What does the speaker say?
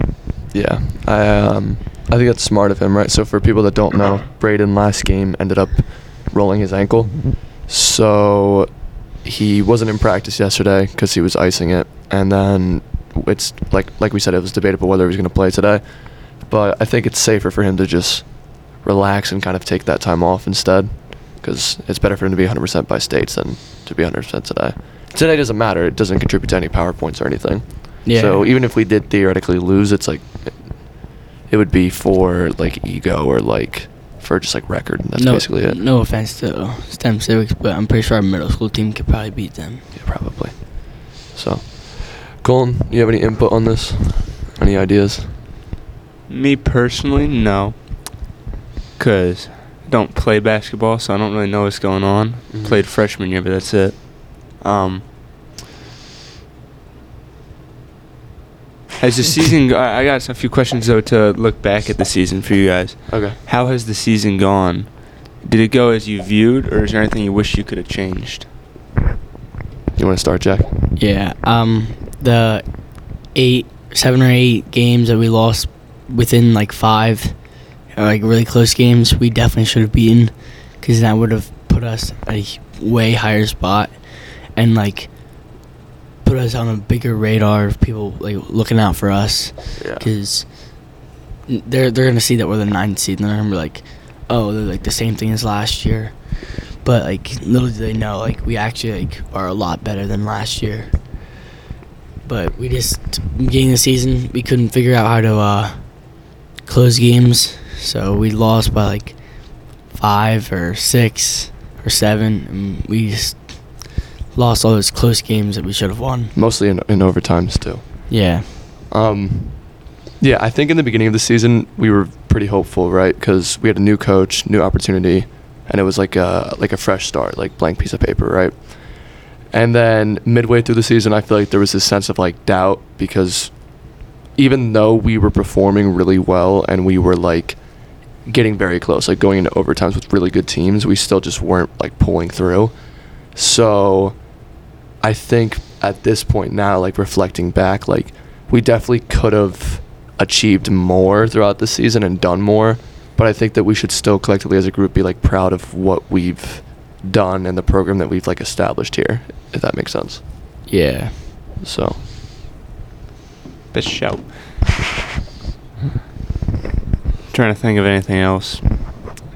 Yeah, I um I think that's smart of him, right? So for people that don't know, Braden last game ended up rolling his ankle, so he wasn't in practice yesterday because he was icing it, and then it's like like we said, it was debatable whether he was going to play today, but I think it's safer for him to just relax and kind of take that time off instead, because it's better for him to be 100% by states than to be 100% today. Today doesn't matter; it doesn't contribute to any powerpoints or anything. Yeah. So even if we did theoretically lose, it's like it would be for like ego or like for just like record. And that's no, basically it. No offense to STEM civics, but I'm pretty sure our middle school team could probably beat them. Yeah, probably. So, Colin, you have any input on this? Any ideas? Me personally, no. Cause I don't play basketball, so I don't really know what's going on. Mhm. Played freshman year, but that's it. Um, as the season, go- I I got a few questions though to look back at the season for you guys. Okay. How has the season gone? Did it go as you viewed, or is there anything you wish you could have changed? You want to start, Jack? Yeah. Um, the eight, seven or eight games that we lost within like five, or like really close games, we definitely should have beaten, because that would have put us at a h- way higher spot, and like put us on a bigger radar of people like looking out for us, Yeah. because they're they're gonna see that we're the ninth seed, and they're gonna be like, oh, they're like the same thing as last year. But like, little do they know, like we actually like are a lot better than last year. But we just beginning of the season, we couldn't figure out how to uh, close games, so we lost by like five or six or seven, and we just lost all those close games that we should have won. Mostly in, in overtimes too. Yeah, Um, yeah, I think in the beginning of the season we were pretty hopeful, right? Because we had a new coach, new opportunity, and it was like a like a fresh start, like blank piece of paper, right? And then midway through the season, I feel like there was this sense of like doubt because even though we were performing really well and we were like getting very close, like going into overtimes with really good teams, we still just weren't like pulling through. So I think at this point now, like reflecting back, like we definitely could have achieved more throughout the season and done more. But I think that we should still collectively as a group be like proud of what we've done and the program that we've like established here, if that makes sense. yeah. So Best shout. Trying to think of anything else.